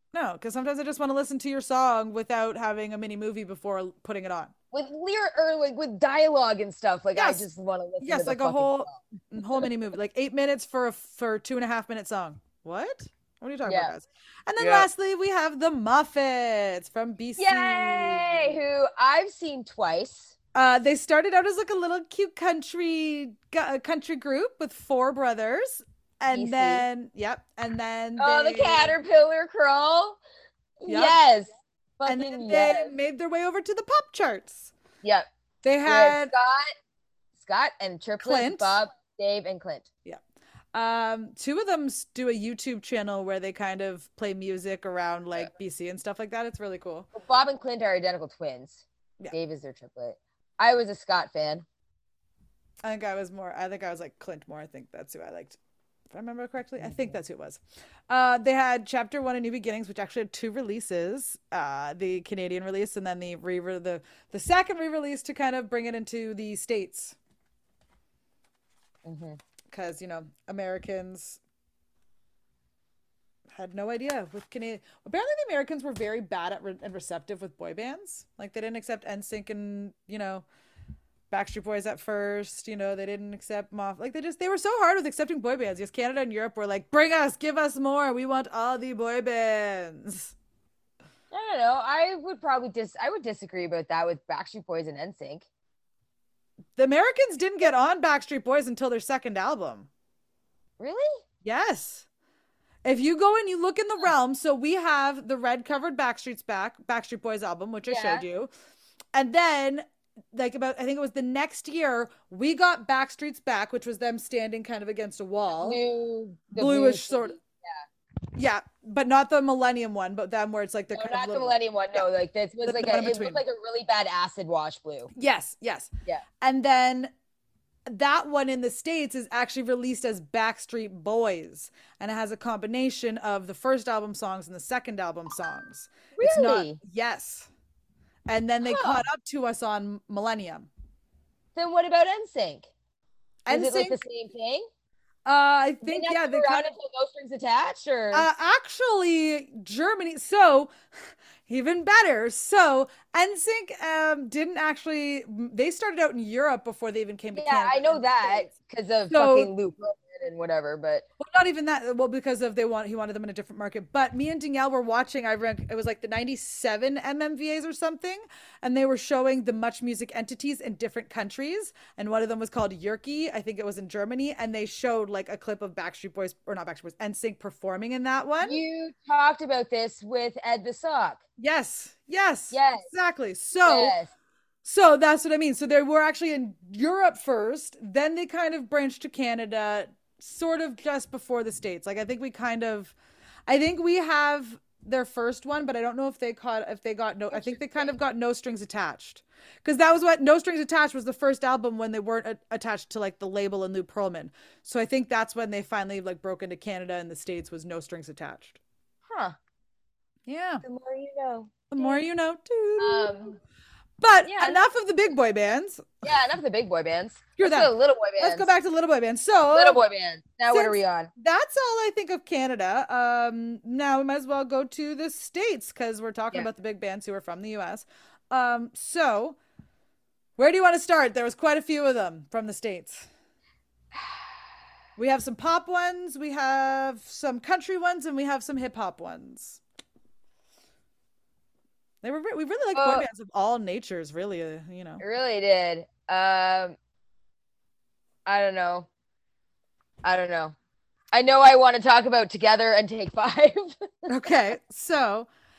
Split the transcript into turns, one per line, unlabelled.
No, because sometimes I just want to listen to your song without having a mini movie before l- putting it on.
with lyric or like with dialogue and stuff. Like
Yes.
I just want to listen. to
Yes,
the
like a
fucking
whole
song.
whole mini movie, like eight minutes for a for two and a half minute song. What? What are you talking
Yeah.
about, guys? And then
Yeah.
lastly, we have the Muffets from BC.
Yay! Who I've seen twice.
Uh, they started out as like a little cute country gu- uh, country group with four brothers. and
DC.
then yep, and then
Oh, the
they-
caterpillar crawl.
Yep.
Yes.
and
Fucking
then
yes.
they made their way over to the pop charts.
Yep.
They
We
had
had Scott, Scott and Triplets,
Clint.
Bob, Dave, and Clint.
um two of them s- do a YouTube channel where they kind of play music around like BC and stuff like that. It's really cool.
Well, Bob and Clint are identical twins.
Yeah.
Dave is their triplet. I was a Scott fan.
I think I was more. I think I was like Clint Moore. I think that's who I liked. If I remember correctly, I think that's who it was. Uh, they had Chapter One and New Beginnings, which actually had two releases: uh, the Canadian release and then the re the the second re-release to kind of bring it into the states
Mhm.
because you know Americans had no idea with Canadian. Apparently, the Americans were very bad at re- and receptive with boy bands. Like they didn't accept NSYNC and you know Backstreet Boys at first. You know they didn't accept Moth. Like they just they were so hard with accepting boy bands. Yes, Canada and Europe were like, bring us, give us more. We want all the boy bands.
I don't know. I would probably dis. I would disagree about that with Backstreet Boys and NSYNC.
The Americans didn't get on Backstreet Boys until their second album.
Really?
Yes. If you go and you look in the realm, so we have the red covered Backstreet's back Backstreet Boys album, which I
Yeah.
showed you. And then like about I think it was the next year, we got Backstreet's back, which was them standing kind of against a wall.
Blue, the
Bluish
blue
sort
shade.
Yeah, but not the Millennium one, but them where it's like they're
No,
kind
Oh, not
of
the
little-
Millennium one. No, like this was
The-
like
the one
a,
in
it
between.
looked like a really bad acid wash blue.
Yes, yes.
Yeah.
And then that one in the States is actually released as Backstreet Boys. And it has a combination of the first album songs and the second album songs. It's not-
Really?
yes. And then they
Huh.
caught up to us on Millennium.
Then what about NSYNC?
And
Is it like
uh,
the same thing?
I
They
think,
not
yeah,
stick
they
around
kind of,
until no strings attached, or
uh, actually Germany. So even better. So NSYNC um, didn't actually. They started out in Europe before they even came to
yeah,
Canada.
I
and
know
the
that
States.
because of
So-
fucking Luke Rowan and whatever. But
Well, not even that. Well, because of they want he wanted them in a different market. But me and Danielle were watching. I read it was like the '97 MMVAs or something, and they were showing the Much Music entities in different countries. And one of them was called Yerky. I think it was in Germany, and they showed like a clip of Backstreet Boys or not Backstreet Boys, NSYNC performing in that one.
you talked about this with Ed the Sock.
Yes, yes,
Yes.
exactly. So.
Yes.
So that's what I mean. So they were actually in Europe first, then they kind of branched to Canada, sort of just before the States. Like I think we kind of, I think we have their first one, but I don't know if they caught if they got no. I think they kind of got no strings attached, because that was what No Strings Attached was the first album when they weren't a- attached to like the label and Lou Pearlman. So I think that's when they finally like broke into Canada and the States was No Strings Attached.
Huh.
Yeah,
The more you know.
the more you know. Doo-doo.
Um,
but
yeah.
enough of the big boy bands.
yeah, enough of the big boy bands.
You're
Let's go
them.
to little boy bands.
Let's go back to Little Boy Band. So
Little boy bands. Now what are
Since-
we on?
that's all I think of Canada. Um, now we might as well go to the states because we're talking
Yeah.
about the big bands who are from the U.S. Um, so where do you want to start? There was quite a few of them from the states. We have some pop ones, we have some country ones, and we have some hip hop ones. They were re- we really like
Uh,
boy bands of all natures, really. Uh, you know,
I really did. Um, I don't know. I don't know. I know I want to talk about Together and Take Five.
Okay, so